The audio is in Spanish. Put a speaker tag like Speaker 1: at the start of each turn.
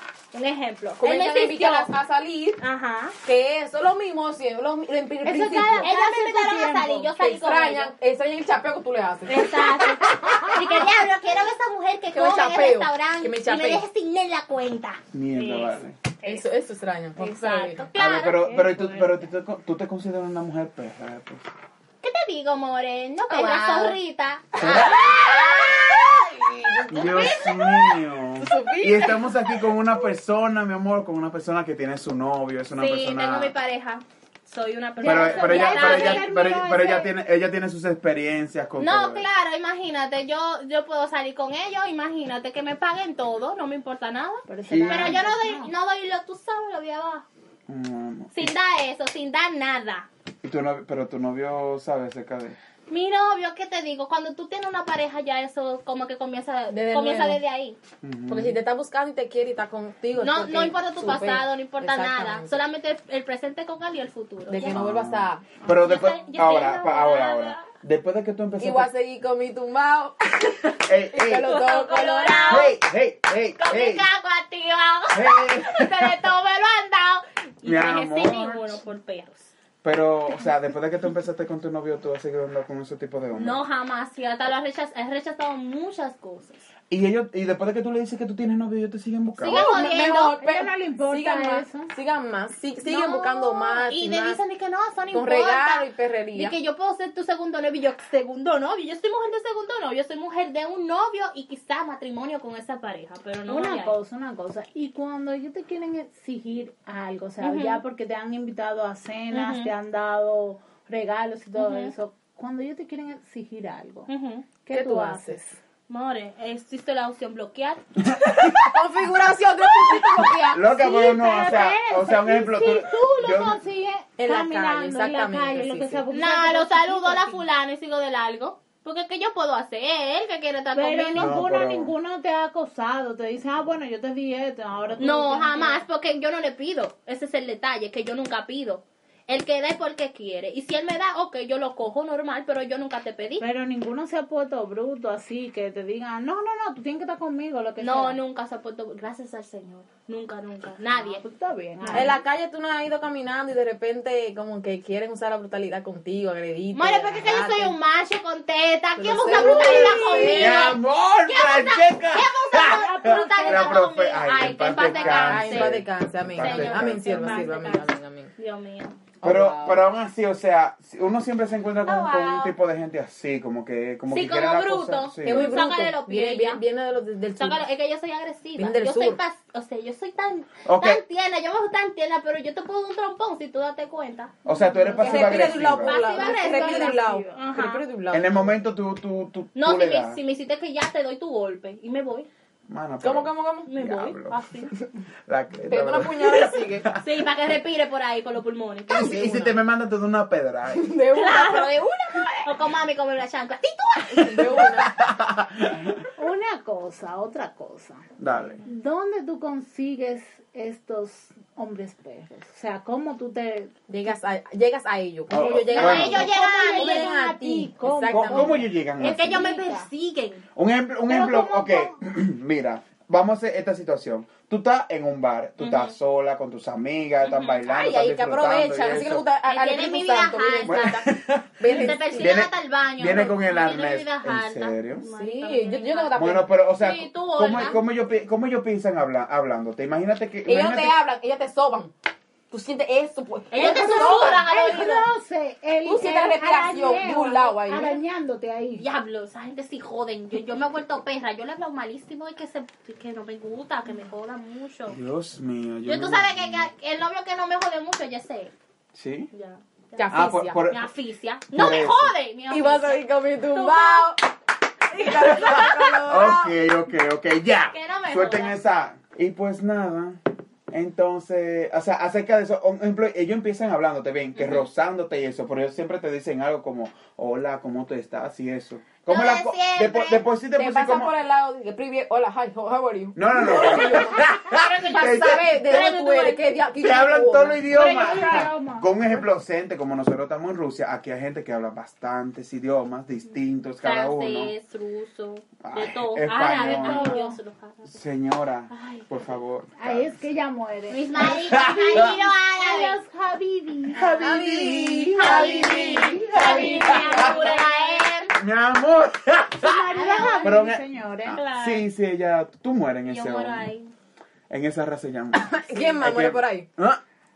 Speaker 1: Un ejemplo. Él me
Speaker 2: Comienzan a
Speaker 1: insistió.
Speaker 2: invitarlas a salir.
Speaker 1: Ajá.
Speaker 2: Que eso es lo mismo siempre. Lo, mi- en pri-
Speaker 1: Eso
Speaker 2: principio.
Speaker 1: cada- ellas
Speaker 2: Cada
Speaker 1: me
Speaker 2: cierto
Speaker 1: invitaron a
Speaker 2: tiempo
Speaker 1: salir, yo
Speaker 2: te
Speaker 1: salí con
Speaker 2: extrañan,
Speaker 1: ellas.
Speaker 2: extrañan el chapeo que tú le haces.
Speaker 1: Exacto. Y que diablo, quiero ver a esa mujer que,
Speaker 2: Que me
Speaker 1: come en
Speaker 2: chapeo,
Speaker 1: el restaurante
Speaker 2: que me
Speaker 1: y me
Speaker 2: chapee.
Speaker 1: deje sin en la cuenta.
Speaker 3: Mierda,
Speaker 1: Eso,
Speaker 3: vale.
Speaker 2: Eso, eso extraña. porque
Speaker 1: Exacto.
Speaker 3: A
Speaker 1: Claro.
Speaker 3: ver, pero, pero, tú, pero tú, te, tú te consideras una mujer perra, pues.
Speaker 1: ¿Qué te digo, More? No, pero
Speaker 2: Oh, Wow.
Speaker 1: zorrita.
Speaker 3: Dios mío.
Speaker 2: supiste?
Speaker 3: Y estamos aquí con una persona, mi amor, con una persona que tiene su novio, es una
Speaker 1: sí,
Speaker 3: persona...
Speaker 1: tengo mi pareja. Soy una persona.
Speaker 3: Pero, pero, ella,
Speaker 1: Ya
Speaker 3: pero,
Speaker 1: sabe.
Speaker 3: ella, pero, pero ella tiene ella tiene sus experiencias con
Speaker 1: No,
Speaker 3: todo eso.
Speaker 1: claro, imagínate, yo yo puedo salir con ellos, imagínate que me paguen todo, no me importa nada. Pero,
Speaker 3: Sí.
Speaker 1: yo no doy, no doy lo, tú sabes, lo de abajo.
Speaker 3: Mm,
Speaker 1: Sin dar eso, sin dar nada.
Speaker 3: y tu novio- pero tu novio sabe acerca de
Speaker 1: Mi novio, ¿qué te digo? Cuando tú tienes una pareja ya eso como que comienza
Speaker 2: Desde
Speaker 1: comienza
Speaker 2: luego.
Speaker 1: desde ahí.
Speaker 3: Ujú.
Speaker 2: Porque si te está buscando y te quiere y está contigo. es
Speaker 1: No,
Speaker 2: porque
Speaker 1: no importa tu
Speaker 2: supe.
Speaker 1: pasado, no importa nada.
Speaker 2: Exactamente.
Speaker 1: Solamente el, el presente con él y el futuro.
Speaker 2: De
Speaker 1: ya.
Speaker 2: que no vuelvas a.
Speaker 3: Pero
Speaker 1: Yo
Speaker 3: después,
Speaker 1: estoy- yo estoy
Speaker 3: ahora, pa- ahora,
Speaker 1: enamorada.
Speaker 3: ahora. Después de que tú empezaste.
Speaker 2: Y voy a seguir con mi tumbao.
Speaker 3: Ey,
Speaker 2: Y
Speaker 3: ey,
Speaker 2: con los ojos colorados.
Speaker 3: hey, hey, hey,
Speaker 1: Con
Speaker 3: hey,
Speaker 1: mi caco activado.
Speaker 3: hey.
Speaker 1: Se le tomó el andado. Y
Speaker 3: Mi
Speaker 1: me dejé sin
Speaker 3: amor.
Speaker 1: ninguno por perros.
Speaker 3: Pero, o sea, después de que tú empezaste con tu novio, tú has seguido andando con ese tipo de hombres.
Speaker 1: No, jamás. Y hasta lo has rechaz- he rechazado muchas cosas.
Speaker 3: Y ellos, y después de que tú le dices que tú tienes novio, ellos te siguen buscando.
Speaker 1: Sí.
Speaker 4: Mejor,
Speaker 2: pero-
Speaker 4: ella no le importa
Speaker 2: sigan
Speaker 4: eso.
Speaker 2: más, sigan más, si- sigan
Speaker 1: No.
Speaker 2: buscando más y,
Speaker 1: Y me
Speaker 2: más.
Speaker 1: dicen de que no, son
Speaker 2: con regalo y perrería.
Speaker 1: que yo puedo ser tu segundo novio. Y yo, segundo novio. Yo soy mujer de segundo novio. Yo soy mujer de un novio y quizá matrimonio con esa pareja. Pero no. voy
Speaker 4: Una
Speaker 1: a-
Speaker 4: cosa, una cosa. Y cuando ellos te quieren exigir algo, o sea,
Speaker 1: Ujú.
Speaker 4: ya porque te han invitado a cenas,
Speaker 1: Ujú.
Speaker 4: te han dado regalos y todo
Speaker 1: Ujú.
Speaker 4: eso, cuando ellos te quieren exigir algo,
Speaker 1: Ujú.
Speaker 4: ¿qué, tú haces?
Speaker 1: More, existe la opción bloquear.
Speaker 2: Configuración este tres puntitos bloqueados.
Speaker 3: Loca, pero no, o
Speaker 4: Pero
Speaker 3: sea,
Speaker 4: es,
Speaker 3: o sea, un
Speaker 4: y
Speaker 3: ejemplo,
Speaker 4: si
Speaker 3: tú.
Speaker 4: tú lo
Speaker 3: yo-
Speaker 4: consigues
Speaker 2: En la calle,
Speaker 4: caminando en la
Speaker 2: exactamente,
Speaker 4: calle, lo
Speaker 2: sí,
Speaker 4: que
Speaker 2: sí.
Speaker 4: sea, porque
Speaker 1: No,
Speaker 4: sabes
Speaker 1: lo
Speaker 4: que los chiquitos
Speaker 1: saludo a la
Speaker 4: aquí-
Speaker 1: fulana y sigo de largo. Porque ¿qué yo puedo hacer? Es él que quiere estar
Speaker 4: Pero
Speaker 1: conmigo.
Speaker 4: ninguno,
Speaker 3: pero-
Speaker 4: ninguno te ha acosado, te dice, ah, bueno, yo te di esto, ahora tú
Speaker 1: No,
Speaker 4: tienes que-
Speaker 1: jamás, porque yo no le pido. Ese es el detalle, que yo nunca pido. El que da es porque quiere. Y si él me da, ok, yo lo cojo normal, pero yo nunca te pedí.
Speaker 4: Pero ninguno se ha puesto bruto así que te digan, no, no, no, tú tienes que estar conmigo, lo que
Speaker 1: No,
Speaker 4: sea.
Speaker 1: nunca se ha puesto. Gracias al Señor. Nunca, nunca. Nadie.
Speaker 4: Pues está bien.
Speaker 2: En la calle tú no has ido caminando y de repente como que quieren usar la brutalidad contigo, agredirte.
Speaker 1: More, porque es que yo soy
Speaker 2: agarrarte.
Speaker 1: un macho con teta. ¿Quién
Speaker 2: Pero
Speaker 1: usa
Speaker 2: seguro,
Speaker 1: brutalidad
Speaker 2: sí.
Speaker 3: Mi
Speaker 1: conmigo?
Speaker 3: amor, Francesca.
Speaker 1: ¿Quién usa brutalidad
Speaker 3: La profe,
Speaker 1: conmigo?
Speaker 3: ay, en
Speaker 1: Ay, que
Speaker 3: paz
Speaker 1: en paz
Speaker 2: Ay, en
Speaker 1: descanse.
Speaker 2: paz descanse, amén.
Speaker 3: En paz
Speaker 2: Amén,
Speaker 3: descanse.
Speaker 2: amén, sierva,
Speaker 1: En paz
Speaker 2: sierva, amén,
Speaker 1: descanse.
Speaker 2: amén, amén.
Speaker 1: Dios mío.
Speaker 3: Pero,
Speaker 2: Oh, wow.
Speaker 3: pero aún así, o sea, si- uno siempre se encuentra con,
Speaker 1: Oh, wow.
Speaker 3: con un tipo de gente así, como que, como
Speaker 1: Sí,
Speaker 3: que quiere
Speaker 1: como
Speaker 3: la cosa-
Speaker 1: bruto,
Speaker 3: sí.
Speaker 2: Es muy bruto.
Speaker 1: Sácale los pies
Speaker 2: Viene,
Speaker 1: ya.
Speaker 2: viene, viene de los, del sur.
Speaker 1: Sácalo, es que yo soy agresiva.
Speaker 2: Viene del
Speaker 1: Yo soy
Speaker 2: sur.
Speaker 1: pas- o sea, yo soy tan,
Speaker 3: Ok.
Speaker 1: tan tierna, yo me soy tan tierna, pero yo te puedo dar un trompón si tú date cuenta.
Speaker 3: O sea, tú eres
Speaker 2: Que
Speaker 3: pasiva
Speaker 2: respire de un lado por
Speaker 3: agresiva.
Speaker 2: un lado.
Speaker 1: Pasiva
Speaker 2: Respire de un lado.
Speaker 4: agresiva.
Speaker 1: Ajá.
Speaker 2: Respire de un
Speaker 3: En
Speaker 2: lado.
Speaker 3: el momento tú, tú, tú,
Speaker 1: No,
Speaker 3: tú
Speaker 1: si
Speaker 3: le
Speaker 1: me,
Speaker 3: das.
Speaker 1: si me hiciste que ya te doy tu golpe y me voy,
Speaker 3: Mano, pero-
Speaker 2: ¿Cómo, cómo, cómo?
Speaker 1: me voy,
Speaker 3: Diablo.
Speaker 1: así.
Speaker 3: La-
Speaker 2: Te
Speaker 3: la-
Speaker 2: doy una puñalada y sigue.
Speaker 1: Sí, para que respire por ahí, por los pulmones.
Speaker 3: Y si- y si te me mandas, te doy una pedra. eh.
Speaker 2: De una,
Speaker 1: Claro, de una O con mami comer la chancla. ¡Y tú!
Speaker 2: de una.
Speaker 4: Una cosa, otra cosa.
Speaker 3: Dale.
Speaker 4: ¿Dónde tú consigues estos hombres perros? O sea, ¿cómo tú te...
Speaker 2: Llegas a, llegas a ello. ¿Cómo
Speaker 3: Oh,
Speaker 2: yo llego
Speaker 3: bueno.
Speaker 2: a ello?
Speaker 1: Ellos
Speaker 2: ¿Cómo
Speaker 1: llegan a mí,
Speaker 2: llegan a ti?
Speaker 4: ¿Cómo?
Speaker 3: ¿Cómo,
Speaker 2: Exactamente.
Speaker 3: cómo ellos llegan
Speaker 1: Es
Speaker 3: así?
Speaker 1: que ellos me persiguen.
Speaker 3: Un ejemplo, un
Speaker 4: Pero
Speaker 3: ejemplo
Speaker 4: ¿cómo,
Speaker 3: ok. Mira, vamos a hacer esta situación. Tú estás en un bar, tú estás sola con tus amigas, están bailando,
Speaker 2: Ay,
Speaker 3: están
Speaker 2: ahí que
Speaker 3: disfrutando
Speaker 2: aprovechan.
Speaker 3: y
Speaker 2: Así que le
Speaker 3: eso.
Speaker 2: gusta a- al
Speaker 1: Tienen mi
Speaker 2: Espíritu
Speaker 1: vida
Speaker 2: Santo. miren.
Speaker 1: alta.
Speaker 2: Ven,
Speaker 1: Te
Speaker 2: respira.
Speaker 1: persiguen hasta el baño.
Speaker 3: viene con el
Speaker 1: Tienen mi
Speaker 3: arnés.
Speaker 1: vida
Speaker 3: ¿En
Speaker 1: alta.
Speaker 3: serio?
Speaker 2: Sí, yo, yo tengo que estar
Speaker 3: Bueno, pero, o sea,
Speaker 1: Sí, tú,
Speaker 3: ¿cómo,
Speaker 1: Olga.
Speaker 3: cómo ellos, pi- cómo ellos piensan habla, hablándote? Imagínate que...
Speaker 2: Ellos no
Speaker 3: imagínate
Speaker 2: te hablan, ellos te soban. Tú sientes eso, pues.
Speaker 1: Ellos te susurran
Speaker 2: soban.
Speaker 1: al
Speaker 4: El
Speaker 1: oído.
Speaker 4: roce, el,
Speaker 2: Tú sientes la
Speaker 4: el
Speaker 2: respiración de un lado
Speaker 1: ¿eh?
Speaker 2: ahí.
Speaker 4: arañándote ahí.
Speaker 1: Diablo, esa gente sí joden. Yo, yo me he vuelto perra. Yo le he hablado malísimo y que, se, que no me gusta, que me joda mucho.
Speaker 3: Dios mío.
Speaker 1: Yo
Speaker 3: no-
Speaker 1: tú sabes que, que el novio que no me jode mucho, ya sé.
Speaker 3: ¿Sí?
Speaker 1: Ya.
Speaker 2: Te
Speaker 3: Ah, por-
Speaker 2: asfixia.
Speaker 3: por-
Speaker 1: Me aficia. ¡No
Speaker 3: Por
Speaker 1: me
Speaker 3: eso.
Speaker 1: jode! Me
Speaker 2: Y vas a
Speaker 1: asfixia.
Speaker 2: ir con mi tumbao. Y con el colorado.
Speaker 3: Ok, ok, ok, ya.
Speaker 1: Que no me
Speaker 3: Suelten
Speaker 1: jodan.
Speaker 3: esa. Y pues nada. Entonces, o sea, acerca de eso, un ejemplo, ellos empiezan hablándote bien, que rozándote y eso, pero ellos siempre te dicen algo como, hola, ¿cómo te estás? Y eso. Como
Speaker 1: Lo
Speaker 3: la
Speaker 1: de
Speaker 3: co-
Speaker 1: siempre.
Speaker 3: de por- de por sí, de
Speaker 2: Te
Speaker 3: por sí,
Speaker 2: pasan
Speaker 3: como...
Speaker 2: por el lado y que "Privi- hola, hi, how are you?
Speaker 3: No, no, no.
Speaker 2: Para saber de dónde tú eres, qué día- qué
Speaker 3: Te
Speaker 2: día
Speaker 3: hablan
Speaker 2: tú
Speaker 3: todos los
Speaker 2: eres.
Speaker 4: Pero yo no hablo
Speaker 3: idiomas.
Speaker 4: idioma.
Speaker 3: Con un ejemplo docente, como nosotros estamos en Rusia, aquí hay gente que habla bastantes idiomas distintos cada uno.
Speaker 1: Francés, ruso, de
Speaker 3: Ay,
Speaker 1: todo.
Speaker 3: español.
Speaker 1: Árabe, ay, Dios, los árabes.
Speaker 3: Señora,
Speaker 1: Ay.
Speaker 3: por favor.
Speaker 4: Ahí Ah, es que ella muere.
Speaker 1: Mis maridos, marido
Speaker 4: A
Speaker 1: árabe.
Speaker 4: los Habibi.
Speaker 3: Habibi,
Speaker 1: Habibi, Habibi, Abdulaer.
Speaker 3: Mi amor.
Speaker 4: Su marido es Habibi,
Speaker 3: Pero me-
Speaker 4: señores.
Speaker 1: Claro.
Speaker 3: Sí, sí, ella, tú mueres en
Speaker 1: Yo
Speaker 3: ese
Speaker 1: muero
Speaker 3: hombre.
Speaker 1: ahí.
Speaker 3: En esa raza ya
Speaker 2: ¿Quién más
Speaker 3: Es
Speaker 2: muere
Speaker 3: que-
Speaker 2: por ahí?
Speaker 3: Ah.